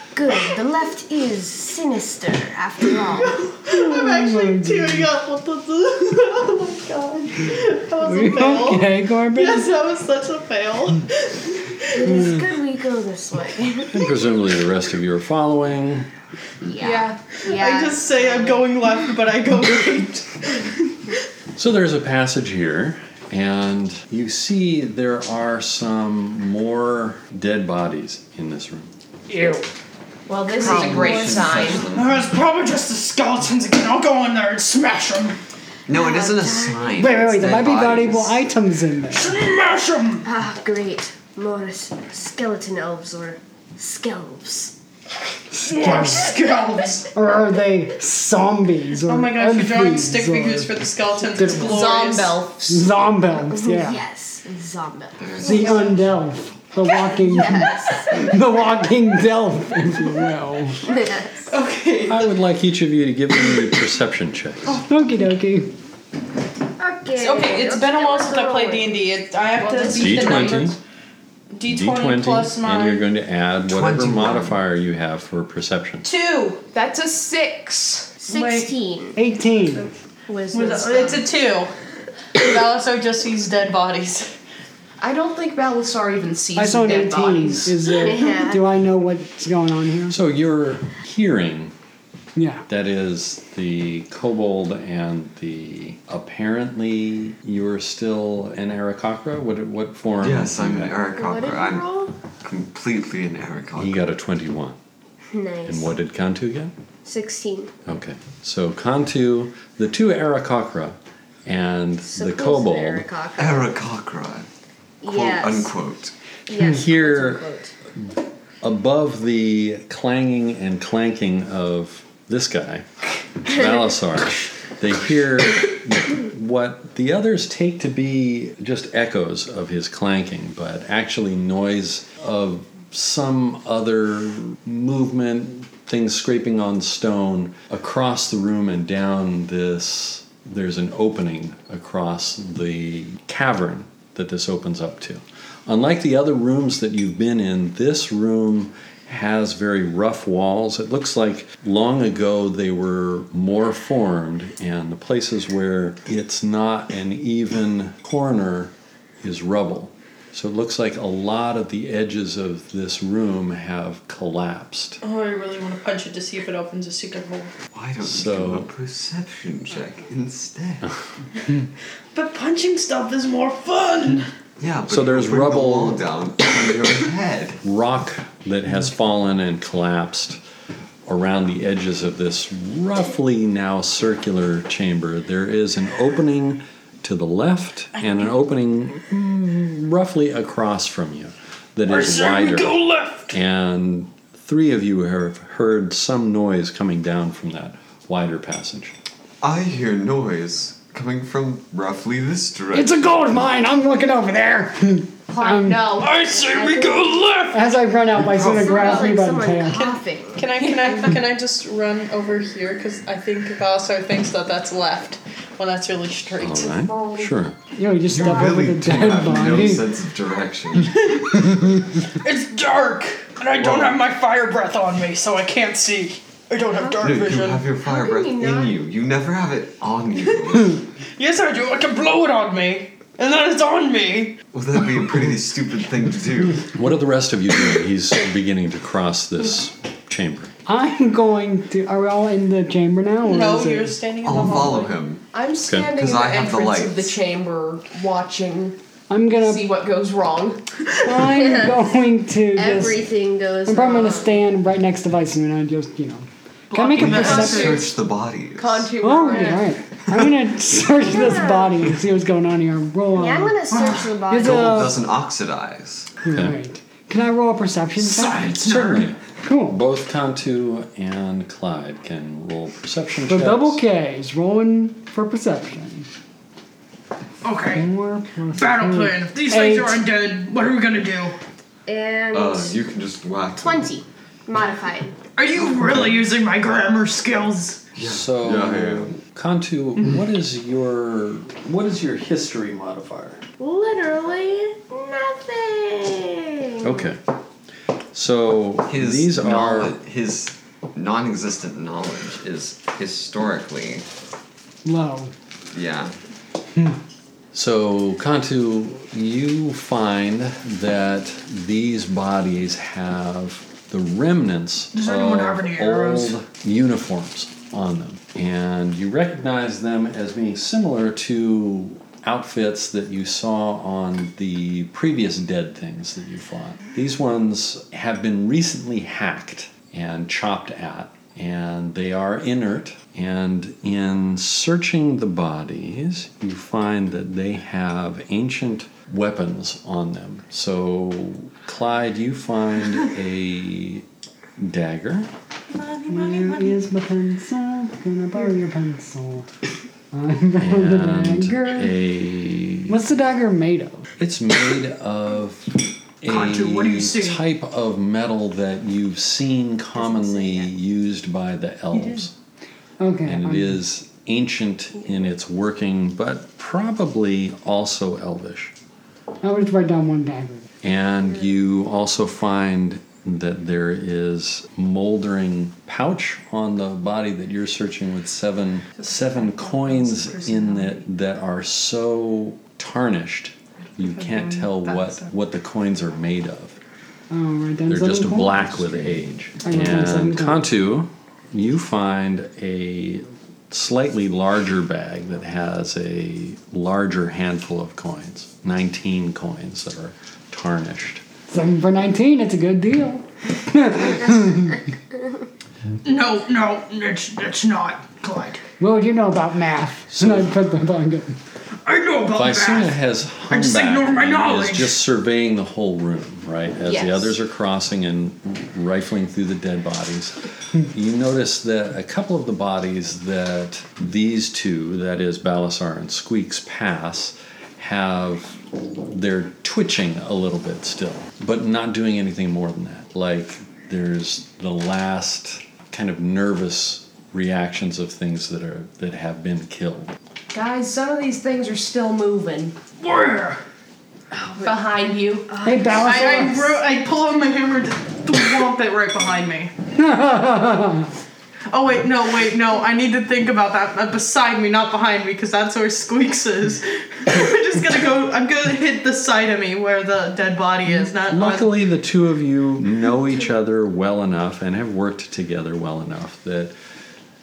Good. The left is sinister after all. I'm actually tearing up. What the? Oh my god. That was Are you okay, Corbin? that was such a fail. It is good we go this way. And presumably the rest of you are following. Yeah. Yeah. say I'm going left, but I go right. So there's a passage here, and you see there are some more dead bodies in this room. Ew. Well, this is a great sign. It's probably just the skeletons again. I'll go in there and smash them. No, it isn't a sign. Wait, wait, wait. There It's dead might be valuable bodies. items in there. Smash them. Ah, great. Morris, skeleton elves or skelves. More scalps. Or are they zombies? Or Oh my gosh, you're drawing elfies stick or figures for the skeletons. It's glorious. Zombelfs. Zombelfs, yeah. Yes, zombie. The undelf. The walking Yes. the walking delf, if you will. yes. Okay. I would like each of you to give me perception checks. Oh, Okie dokie. Okay. Okay, it's let's been a get while with since the I played D rolling. and D. I have Well, to this- beat the D20, numbers. D20, plus and you're my going to add whatever 21. modifier you have for perception. two. That's a six. Sixteen Eighteen. was With this, a- It's um, a two. Balasar just sees dead bodies. I don't think Balasar even sees I saw an dead eighteen. bodies. Is there Yeah. do I know what's going on here? So you're hearing Yeah. that is the kobold and the apparently you're still an Arakakra? What what form? Yes, I'm an what did Arakocra. you I'm roll? completely an Arakocra. He got a 21. Nice. And what did Kantu get? Sixteen. Okay. So Kantu, the two Arakakra and the Supposed kobold Aracocra. Arakocra, quote yes. unquote. Yes. Here- quote, unquote. above the clanging and clanking of this guy, Balasar, they hear what the others take to be just echoes of his clanking, but actually noise of some other movement, things scraping on stone across the room and down this. There's an opening across the cavern that this opens up to. Unlike the other rooms that you've been in, this room has very rough walls. It looks like long ago they were more formed, and the places where it's not an even corner is rubble. So it looks like a lot of the edges of this room have collapsed. Oh, I really want to punch it to see if it opens a secret hole. Why don't you do So- a perception check instead? But punching stuff is more fun. Yeah, but So there's bring the rubble- wall down on your head. Rock that has fallen and collapsed around the edges of this roughly now circular chamber. There is an opening to the left and an opening mm, roughly across from you that I is say we wider. go left. and three of you have heard some noise coming down from that wider passage. I hear noise coming from roughly this direction. It's a gold mine, I'm looking over there. Um, Clark, no. I say we go left. As I run out, my son grabs me Like by the someone tail. coughing. Can I can I can I just run over here because I think Balasar thinks that that's left when that's really straight. All right, sure. Yo, you just you step really over the do dead have no body. sense of direction. It's dark and I don't Whoa. have my fire breath on me, so I can't see. I don't have dark no, you vision. have your fire can breath you in not- you. You never have it on you. Yes, I do. I can blow it on me, and then it's on me. well, that'd be a pretty stupid thing to do. What are the rest of you doing? He's beginning to cross this chamber. I'm going to. Are we all in the chamber now? or No, is it- you're standing in the I'll follow hallway. him. I'm standing in 'Cause the I have the entrance of the lights. chamber, watching, I'm see gonna. what goes wrong. I'm going to. Just, Everything goes. I'm probably gonna wrong. stand right next to Vice and I just you know. Can I make a Blocking the Let's Perception. perception? search the bodies. Contour. Oh, you're right. I'm gonna search this body and see what's going on here. Roll. Yeah, I'm on- gonna search the body. Is Gold Uh, doesn't oxidize. You're right. Can I roll a perception? check? Science Certainly. Cool. Uh, Both Cantu and Clyde can roll perception The checks. double K is rolling for perception. Okay. Four plus Battle four. plan. If these things Eight. are undead, what are we gonna do? And Uh, you can just whack. them. twenty modified. Are you really using my grammar skills? So, Yeah, I am. Cantu, what is your what is your history modifier? Literally nothing. Okay. So His these are knowledge- his non-existent knowledge is historically, Low. yeah. So, Kantu, you find that these bodies have the remnants Does anyone have of any arrows? old uniforms on them. And you recognize them as being similar to outfits that you saw on the previous dead things that you fought. These ones have been recently hacked and chopped at, and they are inert. And in searching the bodies, you find that they have ancient weapons on them. So, Clyde, you find a dagger. Where is my pencil? Can I borrow your pencil? I'm borrowing the and dagger. a What's the dagger made of? it's made of a Kantu, what do you see? type of metal that you've seen commonly used by the elves Okay. and I'm- Um, it is ancient in its working but probably also elvish I would just write down one dagger. and you also find that there is moldering pouch on the body that you're searching with seven seven coins in that that are so tarnished you can't tell what what the coins are made of Oh, write down they're seven just coins. black with age I know, seven and coins. kantu you find a slightly larger bag that has a larger handful of coins 19 coins that are tarnished Seven for nineteen. It's a good deal. No, no, it's it's not, Clyde. What would you know about math? and I put the bag. I know about Vicina that. has hung just back ignore my and knowledge. is just surveying the whole room, right? As Yes. the others are crossing and rifling through the dead bodies, you notice that a couple of the bodies that these two, that is Balasar and Squeaks, pass, have they're twitching a little bit still, but not doing anything more than that. Like there's the last kind of nervous reactions of things that are that have been killed. Guys, some of these things are still moving Where? behind you. Hey, I I, Balasar. bro- I pull out my hammer to thwomp it right behind me. oh wait, no, wait, no. I need to think about that. Uh, beside me, not behind me, because that's where Squeaks is. I'm just gonna go. I'm gonna hit the side of me where the dead body is. Not on- Luckily, the two of you know each other well enough and have worked together well enough that